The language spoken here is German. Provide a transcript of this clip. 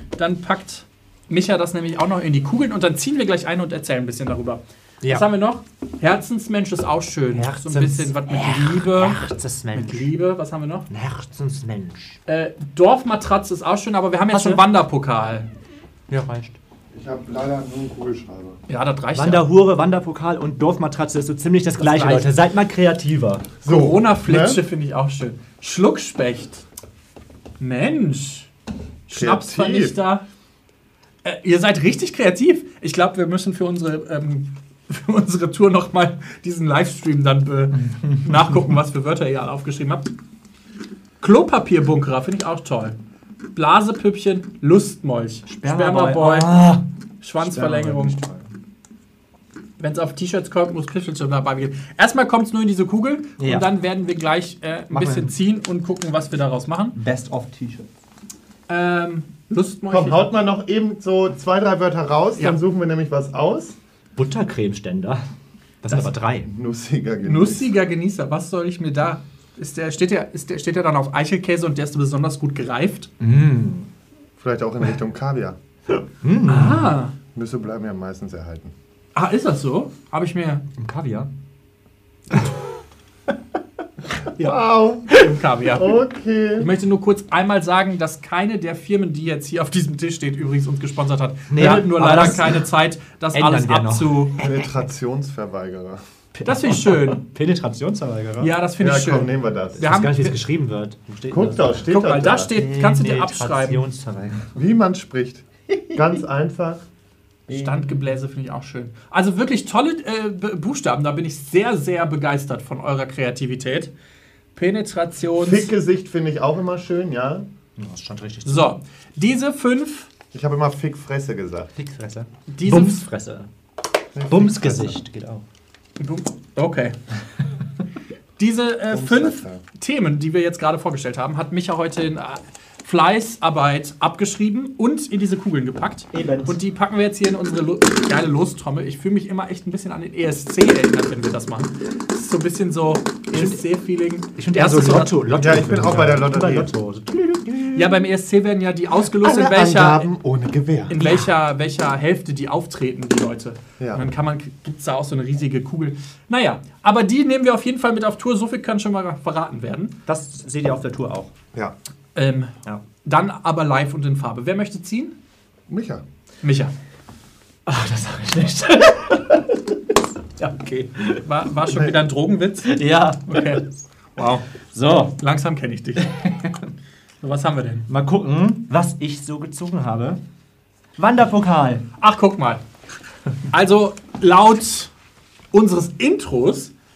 Dann packt Micha das nämlich auch noch in die Kugeln und dann ziehen wir gleich ein und erzählen ein bisschen darüber. Ja. Was haben wir noch? Herzensmensch ist auch schön. so ein Herzens- bisschen was mit Liebe. Mit Herzensmensch. Liebe, was haben wir noch? Herzensmensch. Äh, Dorfmatratze ist auch schön, aber wir haben jetzt Hast du? schon Wanderpokal. Ja, reicht. Ich habe leider nur einen Kugelschreiber. Ja, das reicht ja. Wanderhure, Wanderpokal und Dorfmatratze ist so ziemlich das gleiche, Gleiche. Leute. Seid mal kreativer. So, Corona-Flitsche ne? finde ich auch schön. Schluckspecht. Mensch. Schnapsvernichter. Äh, ihr seid richtig kreativ. Ich glaube, wir müssen für unsere, ähm, für unsere Tour nochmal diesen Livestream dann be- nachgucken, was für Wörter ihr alle aufgeschrieben habt. Klopapierbunkerer finde ich auch toll. Blasepüppchen, Lustmolch, Spermaboy, Ah, Schwanzverlängerung. Wenn es auf T-Shirts kommt, muss Pischelchen dabei geben. Erstmal kommt es nur in diese Kugel Ja. und dann werden wir gleich äh, ein Machen bisschen wir. ziehen und gucken, was wir daraus machen. Best of T-Shirt. Ähm, Lust mal. Komm, haut mal noch eben so zwei, drei Wörter raus, Ja. dann suchen wir nämlich was aus. Buttercremeständer. Das sind aber drei. Nussiger Genuss. Nussiger Genießer, was soll ich mir da? Ist der, steht, der, ist der, steht der dann auf Eichelkäse und der ist besonders gut gereift? Vielleicht auch in Richtung Kaviar. Hm. Mhm. Ah. Nüsse bleiben ja meistens erhalten. ah, ist das so? Habe ich mir Im Kaviar. Wow, im Kaviar. Ich okay. möchte nur kurz einmal sagen, dass keine der Firmen, die jetzt hier auf diesem Tisch steht, übrigens uns gesponsert hat. Nee, wir hatten nur aber leider das keine Zeit, das ändern alles wir noch. abzu. Penetrationsverweigerer. Das finde ich schön. Penetrationsverweigerer. Ja, das finde Ja, ich schön. komm, nehmen wir das. Wir Ich weiß haben, gar nicht, wie es wir, geschrieben wird. Wo steht Guck das? doch, steht guck doch mal, da. da steht, kannst du dir abschreiben. Penetrationsverweigerer. Wie man spricht. Ganz einfach. Standgebläse finde ich auch schön. Also wirklich tolle äh, B- Buchstaben, da bin ich sehr, sehr begeistert von eurer Kreativität. Penetrations. Fickgesicht finde ich auch immer schön, ja. Oh, Das stand richtig. So, diese fünf, Ich habe immer Fickfresse gesagt. Dickfresse. diese Bumsfresse. Bumsgesicht geht auch. Bum- Okay. Diese äh, fünf Bumsfresse. Themen, die wir jetzt gerade vorgestellt haben, hat Micha heute in äh, Fleißarbeit abgeschrieben und in diese Kugeln gepackt. Eben. Und die packen wir jetzt hier in unsere Lo geile Lostrommel. Ich fühle mich immer echt ein bisschen an den ESC erinnert, wenn wir das machen. Das ist so ein bisschen so E ESC-Feeling. Ich finde eher so Lotto. Lotto Ja, ich bin auch bei der Lotterie. Bei Lotto. So. Ja, beim ESC werden ja die ausgelost, in Alle welcher, Angaben ohne Gewehr. in welcher, welcher Hälfte die auftreten, die Leute. Ja. Und dann kann man, gibt es da auch so eine riesige Kugel. Naja, aber die nehmen wir auf jeden Fall mit auf Tour. So viel kann schon mal verraten werden. Das seht ihr auf der Tour auch. Ja. Ähm, Ja. dann aber live und in Farbe. Wer möchte ziehen? Micha. Micha. Ach, Ah, das sage ich nicht. ja, okay. War, war schon wieder ein Drogenwitz? Ja. Okay. Wow. So, Langsam kenne ich dich. So, was haben wir denn? mal gucken, was ich so gezogen habe. Wanderpokal. Ach, guck mal. Also, laut unseres Intros